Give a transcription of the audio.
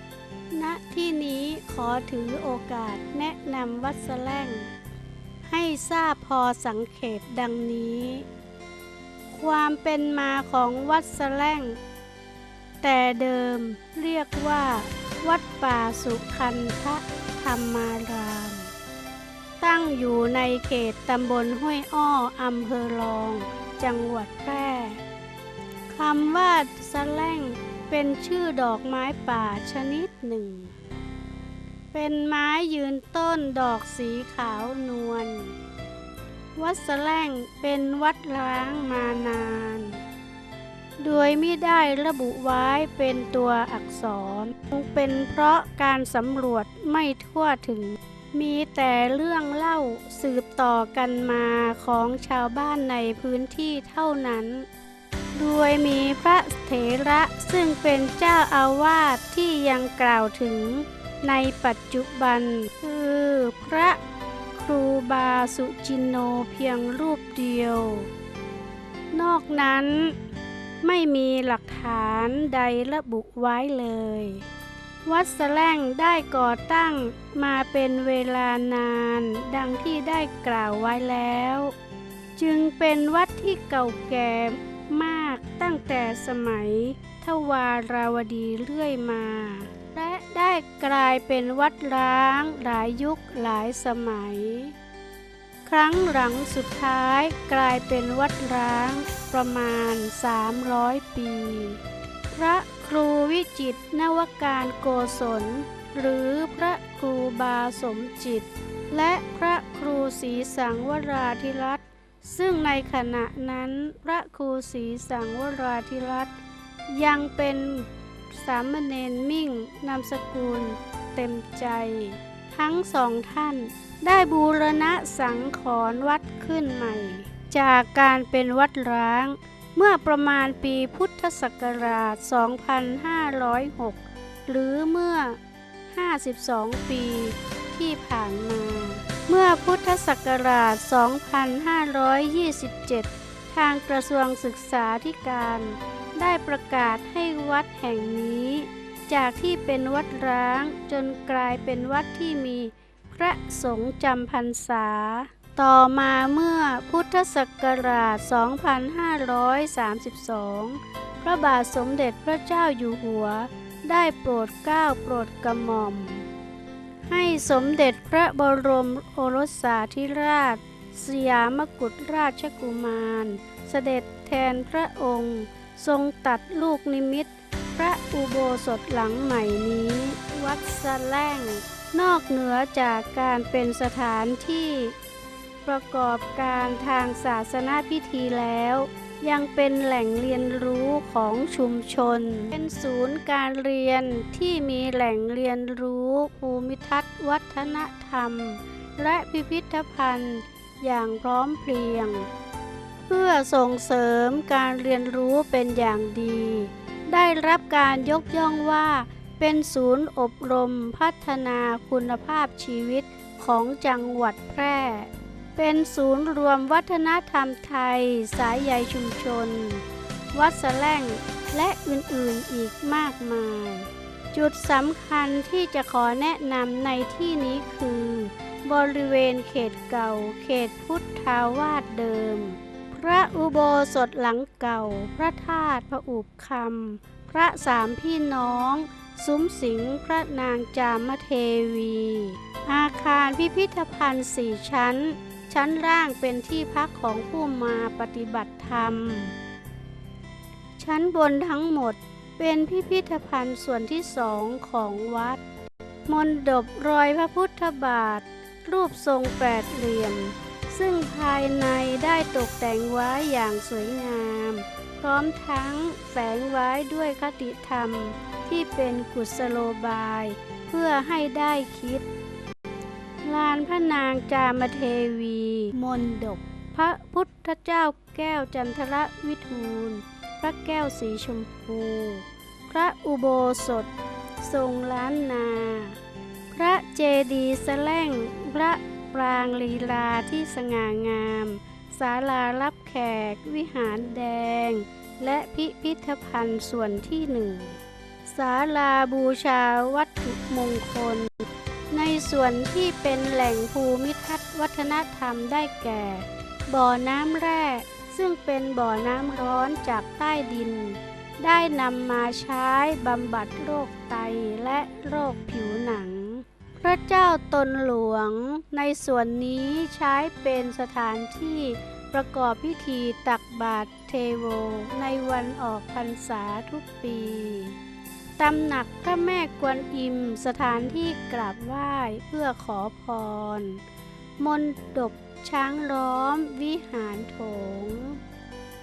ณ ที่นี้ขอถือโอกาสแนะนำวัดสแร่ง ให้ทราบพอสังเขปดังนี้ ความเป็นมาของวัดสแร่ง แต่เดิมเรียกว่า วัดป่าสุคันธธรรมาราม ตั้งอยู่ในเขตตำบลห้วยอ้ออำเภอรอง จังหวัดแพร่คำว่าสะแล่งเป็นชื่อดอกไม้ป่าชนิดหนึ่ง เป็นไม้ยืนต้นดอกสีขาวนวล วัดสะแล่งเป็นวัดร้างมานาน โดยไม่ได้ระบุไว้เป็นตัวอักษร เป็นเพราะการสำรวจไม่ทั่วถึง มีแต่เรื่องเล่าสืบต่อกันมาของชาวบ้านในพื้นที่เท่านั้น โดยมีพระเถระซึ่งเป็นเจ้าอาวาสที่ยังกล่าวถึงในปัจจุบัน คือพระครูบาสุจินโนเพียงรูปเดียว นอกนั้นไม่มีหลักฐานใดระบุไว้เลย วัดสแลงได้ก่อตั้งมาเป็นเวลานาน ดังที่ได้กล่าวไว้แล้ว จึงเป็นวัดที่เก่าแก่มากตั้งแต่สมัย ทวาราวดีเรื่อยมา และได้กลายเป็นวัดร้างหลายยุคหลายสมัย ครั้งหลังสุดท้ายกลายเป็นวัดร้างประมาณ 300 ปี พระครูวิจิตนวการโกศล หรือพระครูบาสมจิต และพระครูศรีสังวราธิรัตซึ่งในขณะนั้นพระครูศรีสังวราธิรัตยังเป็นสามเณรมิ่งนามสกุลเต็มใจ ทั้งสองท่านได้บูรณะสังขรวัดขึ้นใหม่ จากการเป็นวัดร้าง เมื่อประมาณปีพุทธศักราช 2506 หรือเมื่อ 52 ปีที่ผ่านมา เมื่อพุทธศักราช 2527 ทางกระทรวงศึกษาธิการ ได้ประกาศให้วัดแห่งนี้ จากที่เป็นวัดร้างจนกลายเป็นวัดที่มีพระสงฆ์จำพรรษา ต่อมาเมื่อพุทธศักราช 2532 พระบาทสมเด็จพระเจ้าอยู่หัว ได้โปรดเกล้าโปรดกระหม่อม ให้สมเด็จพระบรมโอรสาธิราช สยามกุฎราชกุมาร เสด็จแทนพระองค์ ทรงตัดลูกนิมิต พระอุโบสถหลังใหม่นี้ วัดสะแล่งนอกเหนือจากการเป็นสถานที่ ประกอบการทางศาสนาพิธีแล้ว ยังเป็นแหล่งเรียนรู้ของชุมชน เป็นศูนย์การเรียนที่มีแหล่งเรียนรู้ภูมิทัศน์วัฒนธรรม และพิพิธภัณฑ์อย่างพร้อมเพรียง เพื่อส่งเสริมการเรียนรู้เป็นอย่างดี ได้รับการยกย่องว่าเป็นศูนย์อบรมพัฒนาคุณภาพชีวิตของจังหวัดแพร่ เป็นศูนย์รวมวัฒนธรรมไทย สายใยชุมชน วัดสแล่งและอื่นๆอีกมากมาย จุดสำคัญที่จะขอแนะนำในที่นี้คือ บริเวณเขตเก่า เขตพุทธาวาสเดิม พระอุโบสถหลังเก่า พระธาตุพระอุบคำพระสามพี่น้อง ซุ้มสิงห์พระนางจามเทวี อาคารพิพิธภัณฑ์สี่ชั้น ชั้นล่างเป็นที่พักของผู้มาปฏิบัติธรรม ชั้นบนทั้งหมดเป็นพิพิธภัณฑ์ส่วนที่สองของวัด มนดบรอยพระพุทธบาท รูปทรงแปดเหลี่ยม ซึ่งภายในได้ตกแต่งไว้อย่างสวยงาม พร้อมทั้งแฝงไว้ด้วยคติธรรมที่เป็นกุศโลบาย เพื่อให้ได้คิด ลานพระนางจามเทวี มนดบพระพุทธเจ้าแก้วจันทรวิทูล พระแก้วสีชมพู พระอุโบสถ ทรงล้านนา พระเจดีย์แสล่ง พระปรางลีลาที่สง่างามสศาลารับแขก วิหารแดง และพิพิธภัณฑ์ส่วนที่หนึ่งศาลาบูชาวัตถุมงคลใน ส่วนที่เป็นแหล่งภูมิทัศน์วัฒนธรรมได้แก่ บ่อน้ำแร่ซึ่งเป็นบ่อน้ำร้อนจากใต้ดิน ได้นำมาใช้บำบัดโรคไตและโรคผิวหนัง พระเจ้าตนหลวง ในส่วนนี้ใช้เป็นสถานที่ประกอบพิธีตักบาตรเทโว ในวันออกพรรษาทุกปี ตำหนักพระแม่กวนอิมสถานที่กราบไหว้เพื่อขอพร มนดบช้างล้อม วิหารโถง